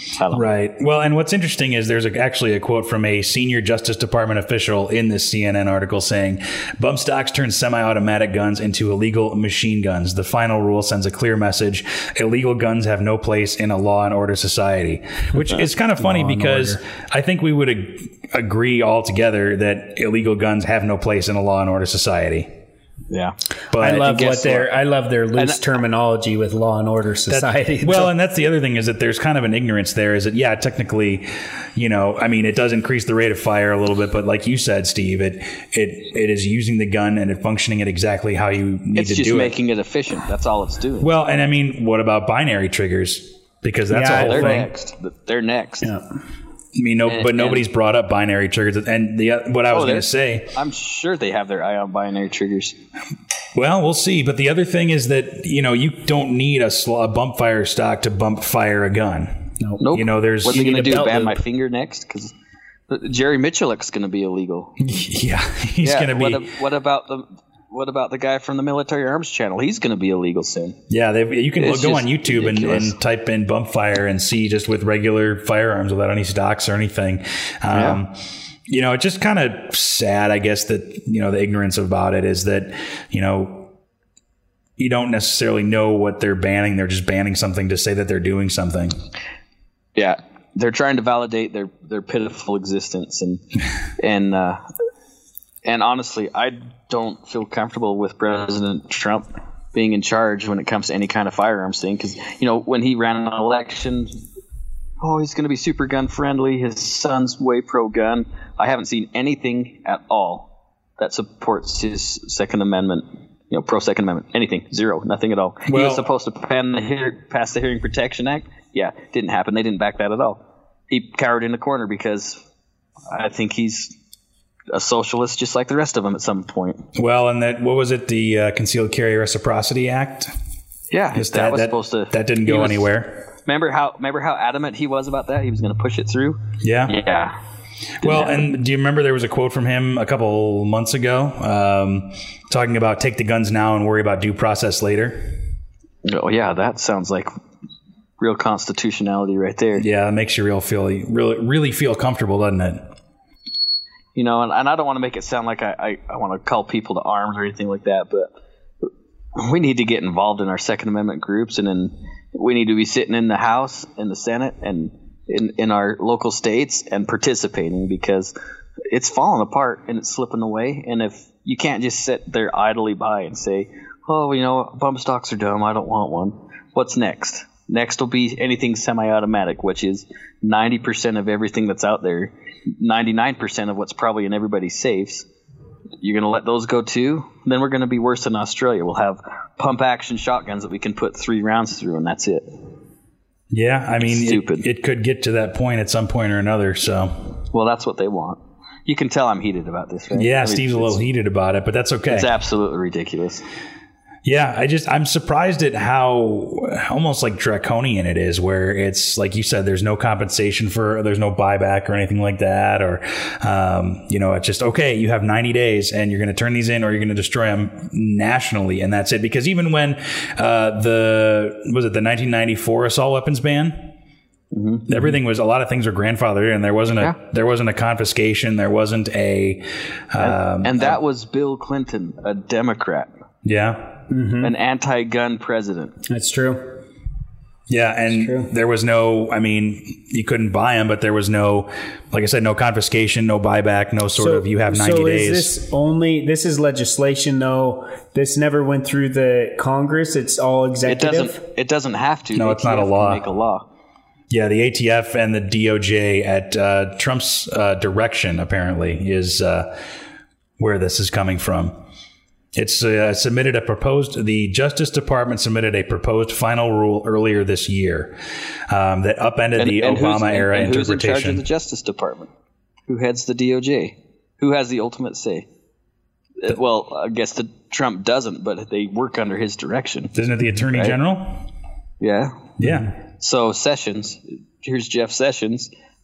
I don't know. Right. Well, and what's interesting is there's a, actually a quote from a senior Justice Department official in this CNN article saying, "Bump stocks turn semi-automatic guns into illegal machine guns. The final rule sends a clear message: illegal guns have no place in a law and order society." Which is kind of funny because order. I think we would ag- agree all together that illegal guns have no place in a law and order society. Yeah. But I love what their what? I love their loose And- terminology with law and order society. Well, and that's the other thing is that there's kind of an ignorance there. Is that yeah, technically, you know, I mean, it does increase the rate of fire a little bit, but like you said, Steve, it it it is using the gun and it functioning it exactly how you need It's to just do it. making it efficient. That's all it's doing. Well, and I mean, what about binary triggers? Because that's Yeah, a whole They're thing. next. They're next. Yeah. I mean, no, And- but nobody's brought up binary triggers. And the what I oh, was Oh, going to say, I'm sure they have their eye on binary triggers. well, we'll see. But the other thing is that you know you don't need a, sl- a bump fire stock to bump fire a gun. Nope. You know, there's What's he you going to do? Ban loop. my finger next? Because Jerry Miculek's going to be illegal. yeah, he's yeah. going to be. What, what about the what about the guy from the Military Arms Channel? He's going to be illegal soon. Yeah, they, you can It's go on YouTube and, and type in bump fire and see just with regular firearms without any stocks or anything. Um, You know, it's just kind of sad, I guess, that, you know, the ignorance about it is that, you know, you don't necessarily know what they're banning. They're just banning something to say that they're doing something. Yeah, they're trying to validate their their pitiful existence, and and uh, and honestly, I don't feel comfortable with President Trump being in charge when it comes to any kind of firearms thing. Because you know, when he ran an election, oh, he's going to be super gun friendly. His son's way pro gun. I haven't seen anything at all that supports his Second Amendment. You know, pro Second Amendment. Anything. Zero. Nothing at all. he Well- was supposed to the hear, pass the Hearing Protection Act. Yeah, didn't happen. They didn't back that at all. He cowered in the corner because I think he's a socialist just like the rest of them at some point. Well, and that, what was it? The uh, Concealed Carry Reciprocity Act? Yeah, Is that, was supposed to. That didn't go was- anywhere. Remember how remember how adamant he was about that? He was going to push it through. Yeah. Yeah. Well, and do you remember there was a quote from him a couple months ago um, talking about take the guns now and worry about due process later? Oh yeah, that sounds like real constitutionality right there. Yeah, it makes you real feel really really feel comfortable, doesn't it? You know, and, and I don't want to make it sound like I, I, I want to call people to arms or anything like that, but we need to get involved in our Second Amendment groups, and then we need to be sitting in the House, in the Senate, and in, in our local states and participating because it's falling apart and it's slipping away. And if you can't just sit there idly by and say, "Oh, you know, bump stocks are dumb. I don't want one." What's next? Next will be anything semi-automatic, which is 90% of everything that's out there, 99% of what's probably in everybody's safes. You're going to let those go too? Then we're going to be worse than Australia. We'll have pump action shotguns that we can put three rounds through, and that's it. Yeah, I mean, Stupid. It, it could get to that point at some point or another. So, Well, that's what they want. You can tell I'm heated about this, right? yeah, I mean, Steve's a little heated about it, but that's okay. It's absolutely ridiculous. Yeah, I just I'm surprised at how almost like draconian it is. Where it's like you said, there's no compensation for, there's no buyback or anything like that, or um, you know, it's just okay. You have 90 days, and you're going to turn these in, or you're going to destroy them nationally, and that's it. Because even when uh, the was it the 1994 assault weapons ban. Everything was a lot of things were grandfathered in. There wasn't a Mm-hmm. Yeah. there wasn't a confiscation. There wasn't a um, and that was Bill Clinton, a Democrat, yeah an anti-gun president. That's true. Yeah, and there was no. I mean, you couldn't buy them, but there was no, like I said, no confiscation, no buyback, no sort of. You have ninety so days. is this only? This is legislation, though. This never went through the Congress. It's all It executive. doesn't. It doesn't have to. No, it's not a law. Make a law. yeah, the ATF and the DOJ at uh, Trump's uh, direction apparently is uh, where this is coming from. It's uh, submitted a proposed. The Justice Department submitted a proposed final rule earlier this year um, that upended the who's- Obama era and who's in charge of the Justice Department? Who heads the DOJ? Who has the ultimate say? Uh, well, I guess the Trump doesn't, but they work under his direction. Isn't it the Attorney General? Yeah. Yeah. So Sessions, here's Jeff Sessions.